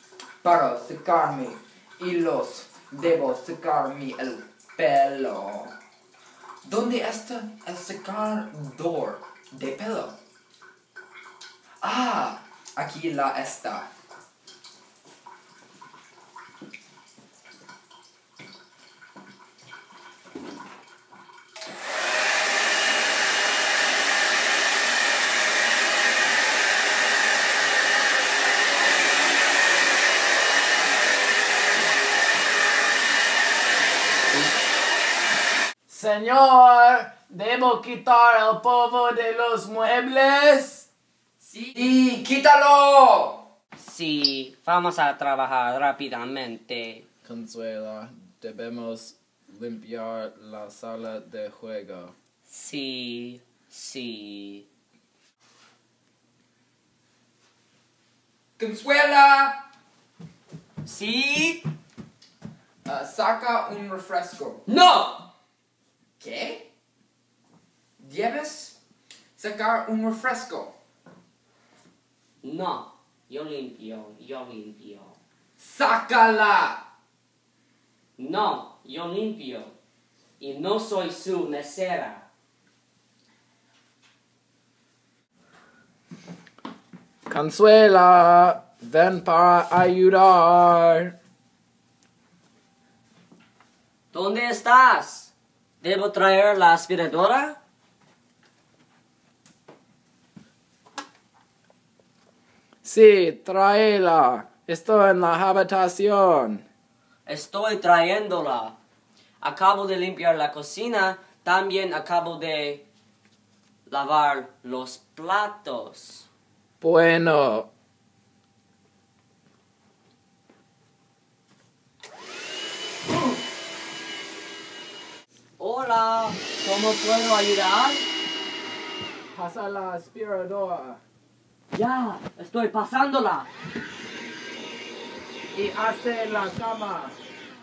para secarme y los debo secarme el pelo. ¿Dónde está el secador de pelo? Ah, aquí la está. Señor, ¿debo quitar el polvo de los muebles? Sí, quítalo. Sí, vamos a trabajar rápidamente. Consuela, debemos limpiar la sala de juego. Sí, sí. Consuela, Sí. ah, saca un refresco. No. ¿Qué? ¿Debes sacar un refresco? No. Yo limpio, yo limpio. ¡Sácala! No, yo limpio. Y no soy su mesera. Consuela, ven para ayudar. ¿Dónde estás? ¿Debo traer la aspiradora? Sí, tráela. Estoy en la habitación. Estoy trayéndola. Acabo de limpiar la cocina. También acabo de lavar los platos. Bueno, Hola, ¿cómo puedo ayudar? pasa la aspiradora Ya, estoy pasándola. y hace la cama.